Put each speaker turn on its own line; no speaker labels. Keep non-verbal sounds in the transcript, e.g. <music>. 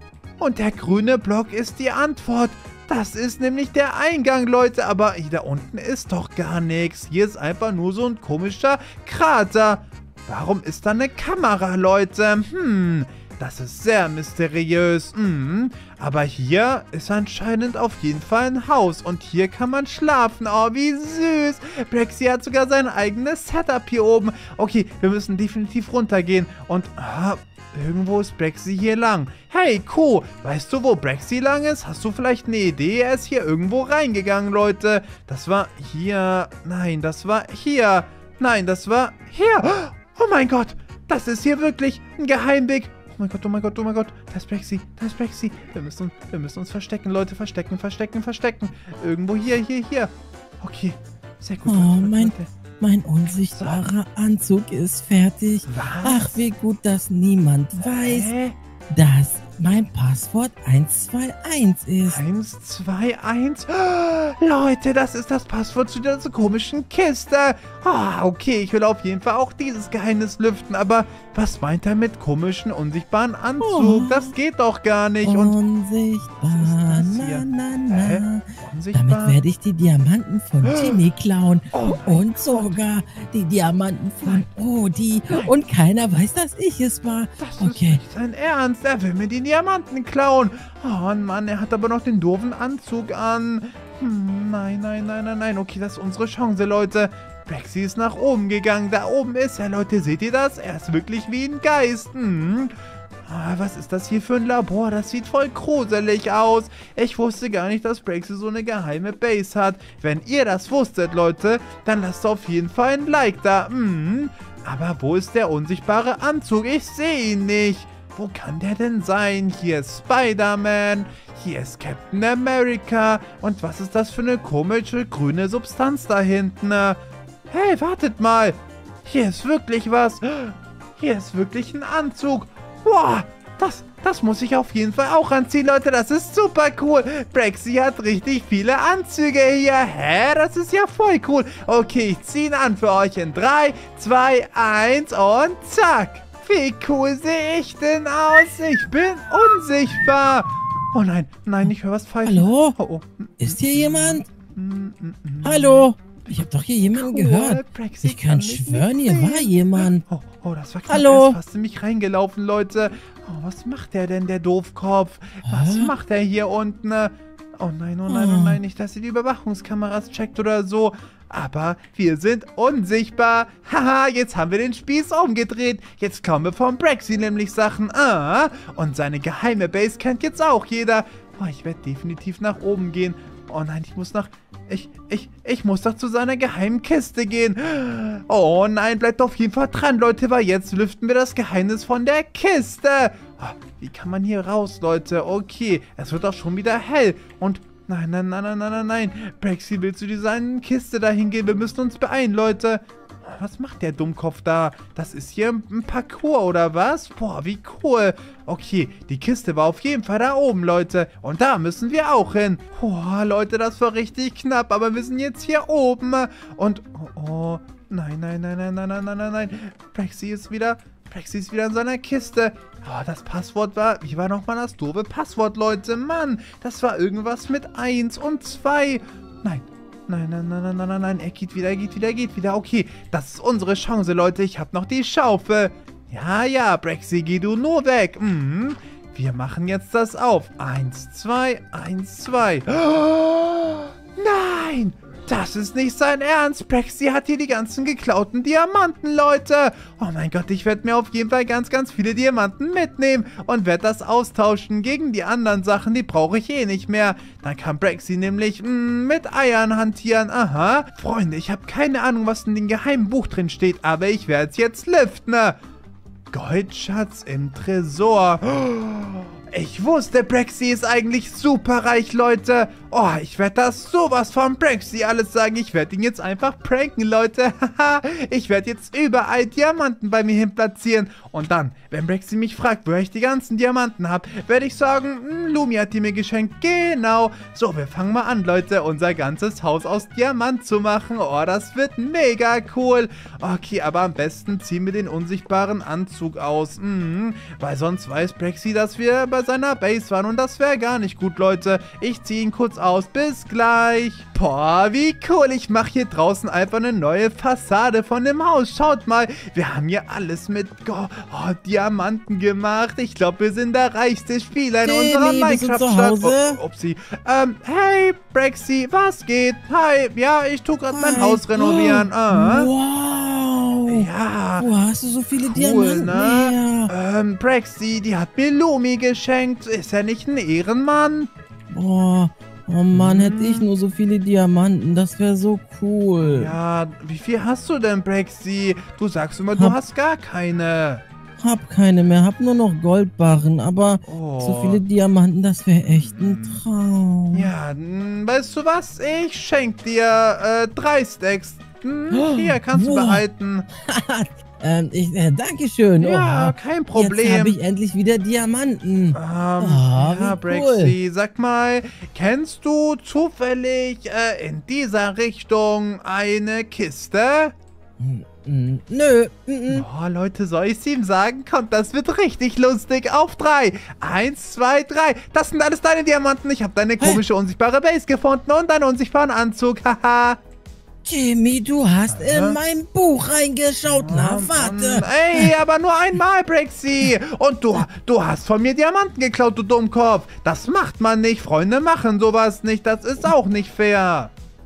Und der grüne Block ist die Antwort. Das ist nämlich der Eingang, Leute. Aber hier da unten ist doch gar nichts. Hier ist einfach nur so ein komischer Krater. Warum ist da eine Kamera, Leute? Hm, das ist sehr mysteriös. Hm, aber hier ist anscheinend auf jeden Fall ein Haus. Und hier kann man schlafen. Oh, wie süß. Braxy hat sogar sein eigenes Setup hier oben. Okay, wir müssen definitiv runtergehen. Und ah, Irgendwo ist Braxy hier lang. Hey, Co, weißt du, wo Braxy lang ist? Hast du vielleicht eine Idee? Er ist hier irgendwo reingegangen, Leute. Das war hier. Nein, das war hier. Nein, das war hier. Oh mein Gott, das ist hier wirklich ein Geheimweg. Oh mein Gott, oh mein Gott, oh mein Gott. Da ist Braxy, da ist Braxy. Wir müssen, uns, wir müssen uns verstecken, Leute. Verstecken, verstecken, verstecken. Irgendwo hier, hier, hier. Okay, sehr gut.
Oh,
Leute,
mein-
Leute.
Mein unsichtbarer Anzug ist fertig.
Was?
Ach, wie gut, dass niemand weiß,
Hä?
dass mein Passwort 121 ist.
1, 2, 1. Leute, das ist das Passwort zu dieser komischen Kiste. Ah, okay, ich will auf jeden Fall auch dieses Geheimnis lüften. Aber was meint er mit komischen, unsichtbaren Anzug?
Oh.
Das geht doch gar nicht. Und
Unsichtbar,
Was ist das hier?
na, na, na.
unsichtbar.
Damit werde ich die Diamanten von <gasps> Timmy klauen.
Oh
Und sogar die Diamanten von Odi. Und keiner weiß, dass ich es war.
Das ist
Okay.
nicht sein Ernst. Er will mir die Diamanten klauen. Oh Mann, er hat aber noch den doofen Anzug an. Hm, nein, nein, nein, nein, nein. Okay, das ist unsere Chance, Leute. Braxy ist nach oben gegangen. Da oben ist er, Leute. Seht ihr das? Er ist wirklich wie ein Geist. Hm. Ah, was ist das hier für ein Labor? Das sieht voll gruselig aus. Ich wusste gar nicht, dass Braxy so eine geheime Base hat. Wenn ihr das wusstet, Leute, dann lasst auf jeden Fall ein Like da. Hm. Aber wo ist der unsichtbare Anzug? Ich sehe ihn nicht. Wo kann der denn sein? Hier ist Spider-Man. Hier ist Captain America. Und was ist das für eine komische grüne Substanz da hinten? Hey, wartet mal. Hier ist wirklich was. Hier ist wirklich ein Anzug. Boah, das, das muss ich auf jeden Fall auch anziehen, Leute. Das ist super cool. Braxy hat richtig viele Anzüge hier. Hä? Das ist ja voll cool. Okay, ich ziehe ihn an für euch in 3, 2, 1 und zack. Wie cool sehe ich denn aus? Ich bin unsichtbar. Oh nein, nein, ich höre was falsch.
Hallo?
Oh, oh.
Ist hier jemand?
Mm, mm, mm.
Hallo? Ich habe doch hier jemanden
Cool,
gehört.
Braxy
Ich kann
mich
schwören, hier war jemand.
Oh, oh, das war knapp.
Hallo?
Er ist fast in mich reingelaufen, Leute. Oh, was macht der denn, der Doofkopf? Was
Hä?
macht er hier unten? Oh nein, oh nein, oh
Oh.
nein, nicht, dass ihr die Überwachungskameras checkt oder so. Aber wir sind unsichtbar. Haha, jetzt haben wir den Spieß umgedreht. Jetzt klauen wir vom Braxy nämlich Sachen. Ah, und seine geheime Base kennt jetzt auch jeder. Oh, ich werde definitiv nach oben gehen. Oh nein, ich muss nach... Ich, ich, ich muss doch zu seiner geheimen Kiste gehen. Oh nein, bleibt auf jeden Fall dran, Leute, weil jetzt lüften wir das Geheimnis von der Kiste. Ah, Wie kann man hier raus, Leute? Okay, es wird auch schon wieder hell. Und nein, nein, nein, nein, nein, nein, nein. Braxy will zu dieser Kiste dahin gehen. Wir müssen uns beeilen, Leute. Was macht der Dummkopf da? Das ist hier ein Parcours, oder was? Boah, wie cool. Okay, die Kiste war auf jeden Fall da oben, Leute. Und da müssen wir auch hin. Boah, Leute, das war richtig knapp. Aber wir sind jetzt hier oben. Und, oh, oh. Nein, nein, nein, nein, nein, nein, nein, nein, nein. Braxy ist wieder... Braxy ist wieder in seiner Kiste. Oh, das Passwort war... Wie war nochmal das doofe Passwort, Leute? Mann, das war irgendwas mit 1 und 2. Nein, Nein, nein, nein, nein, nein, nein, nein. Er geht wieder, er geht wieder, er geht wieder. Okay, das ist unsere Chance, Leute. Ich habe noch die Schaufel. Ja, ja, Braxy, geh du nur weg. Mhm. Wir machen jetzt das auf. Eins, zwei, eins, zwei. Oh, <gasps> nein! Das ist nicht sein Ernst. Braxy hat hier die ganzen geklauten Diamanten, Leute. Oh mein Gott, ich werde mir auf jeden Fall ganz, ganz viele Diamanten mitnehmen und werde das austauschen gegen die anderen Sachen. Die brauche ich eh nicht mehr. Dann kann Braxy nämlich mm, mit Eiern hantieren. Aha. Freunde, ich habe keine Ahnung, was in dem geheimen Buch drin steht, aber ich werde es jetzt lüften. Goldschatz im Tresor. <gasps> Ich wusste, Brexy ist eigentlich super reich, Leute. Oh, ich werde das sowas von Brexy alles sagen. Ich werde ihn jetzt einfach pranken, Leute. <laughs> Haha, ich werde jetzt überall Diamanten bei mir hin platzieren. Und dann, wenn Brexy mich fragt, woher ich die ganzen Diamanten habe, werde ich sagen, "Hm, Lumi hat die mir geschenkt. Genau. So, wir fangen mal an, Leute, unser ganzes Haus aus Diamant zu machen. Oh, das wird mega cool. Okay, aber am besten ziehen wir den unsichtbaren Anzug aus. Mhm, weil sonst weiß Brexy, dass wir bei seiner Base waren. Und das wäre gar nicht gut, Leute. Ich ziehe ihn kurz aus. Bis gleich. Boah, wie cool. Ich mache hier draußen einfach eine neue Fassade von dem Haus. Schaut mal, wir haben hier alles mit oh, oh, Diamanten gemacht. Ich glaube, wir sind der reichste Spieler in unserer
zu
Minecraft-Stadt. Oh, upsi. Ähm, hey, Brexy, was geht? Hi, ja, ich tu gerade mein. Haus renovieren. Ah.
Wow.
Ja.
Wo hast du so viele
Cool,
Diamanten
ne?
her?
Ähm, Brexy, die hat mir Lumi geschenkt. Ist er nicht ein Ehrenmann?
Boah. Oh Mann, hätte ich nur so viele Diamanten. Das wäre so cool.
Ja, wie viel hast du denn, Brexy? Du sagst immer, du
Hab-
hast gar keine.
Hab keine mehr, hab nur noch Goldbarren, aber
Oh.
so viele Diamanten, das wäre echt ein Traum.
Ja, weißt du was? Ich schenk dir äh, drei Stacks. Hm, hier, kannst du
Wow.
behalten. <laughs>
Ähm, ich, äh, Dankeschön.
Ja,
Oha.
kein
Jetzt
Problem.
habe ich endlich wieder Diamanten.
Ähm,
Ah,
ja,
wie
Brexy, sag mal, kennst du zufällig äh, in dieser Richtung eine Kiste?
Hm, Nö. mm.
Oh, Leute, soll ich es ihm sagen? Kommt, das wird richtig lustig. Auf drei. Eins, zwei, drei. Das sind alles deine Diamanten. Ich habe deine komische, unsichtbare Base gefunden und deinen unsichtbaren Anzug. Haha.
Jimmy, du hast
Aha.
in mein Buch reingeschaut. Na, warte.
Ey, <laughs> aber nur einmal, Brexy. Und du, du hast von mir Diamanten geklaut, du Dummkopf. Das macht man nicht. Freunde machen sowas nicht. Das ist auch nicht fair.